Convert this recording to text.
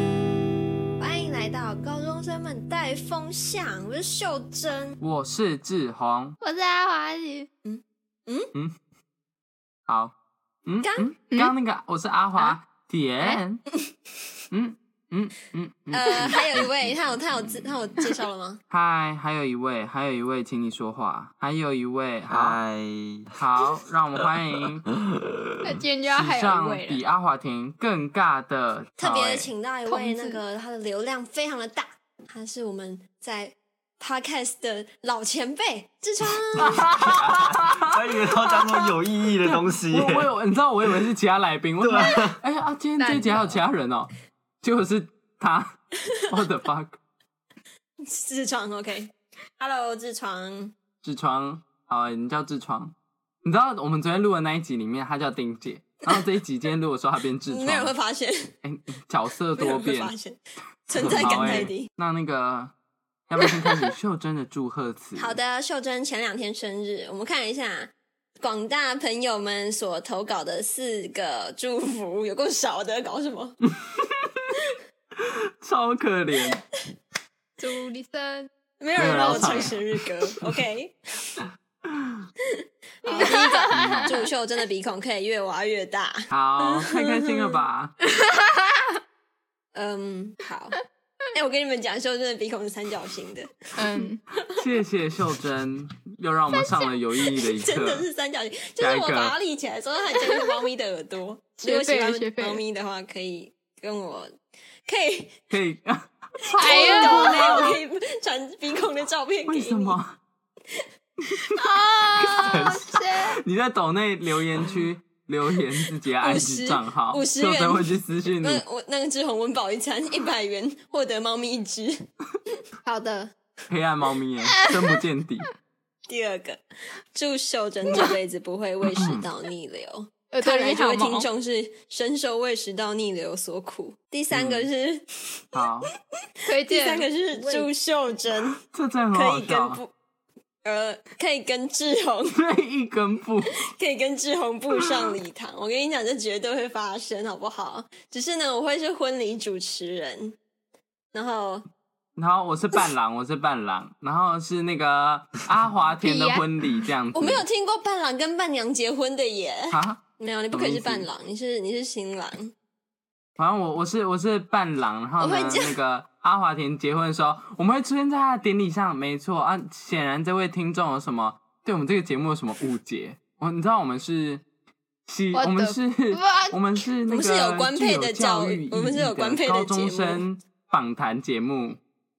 生们带风向，我是秀 珍。我是志宏。我是阿华宇，好，嗯，刚啊哎嗯刚那个我是阿华田。嗯嗯嗯嗯，呃，还有一位，他有他有自他有介绍了 吗？嗨，还有一位，还有一位，请你说话，还有一位，好嗨，好，让我们欢迎那今天就要还史上有一位比了，阿华田更尬的特曹别欸请到一位同那志个他的流量非常的大，他是我们在 podcast 的老前辈志 川。我以为他讲什么有意义的东 西耶我。我有，你知道我以为是其他来宾，我 哎呀、啊，今天这一集还有其他人哦，结果是他，what the fuck，痔疮，OK，Hello，痔疮，痔疮，好，你叫痔疮，你知道我们昨天录的那一集里面，他叫丁姐，然后这一集今天录的时候，他变痔 疮，没有人会哎、发现，角色没有人多会发变，现，存在感太低。那那个，要不要先开始秀珍的祝贺词？好，的，秀珍前两天生日，我们看一下广大朋友们所投稿的四个祝福，有够少的，搞什 么？超可怜，祝你生没有人让我唱生日歌，OK。好第一个，祝秀珍的鼻孔可以越挖越大。好，太开心了 吧？嗯，好。哎、我跟你们讲，秀珍的鼻孔是三角形 的，嗯，谢谢秀珍，又让我们上了有意义的一课，真的是三角形，就下是一我个把它立起来之后，它很像是猫咪的耳 朵。如学果喜废了欢学废了猫咪的话，可以跟我可以可以。哎抖内，呦我可以传鼻孔的照片给为你。什么？啊，谢你在抖内留 言区留言自己的 IG 50账号， 50秀元珍会去私讯那你。我那个志宏温饱一餐一百元，获得猫咪一只。好的，黑暗猫咪耶，深不见底。第二个，祝秀珍这辈子不会胃食道逆 流。耳朵看里来好这位听毛，众是深受胃食道逆流所苦。第三个是，嗯好，推第荐三个是祝秀珍这真的很可好以跟笑。 不。呃，可以跟志宏，对，一根布，可以跟志宏步上礼堂。 我跟你讲，这绝对会发生，好不好？只是呢，我会是婚礼主持人，然后然后我是伴郎，我是伴郎，然后是那个阿华 田的婚礼这样子。我没有听过伴郎跟伴娘结婚的耶。啊，没有，你不可以是什么意伴思郎，你是你是新郎。 反正我我是我是伴郎，然后我呢会这样那个阿华田结婚的时候，我们会出现在他的典礼上，没错啊。显然这位听众有什么对我们这个节目有什么误解？我你知道我们是西， What 我们 the 是 fuck？我们是那我个们是有官配的具有教教育育意义我们是有官配的高中节目生访谈节目，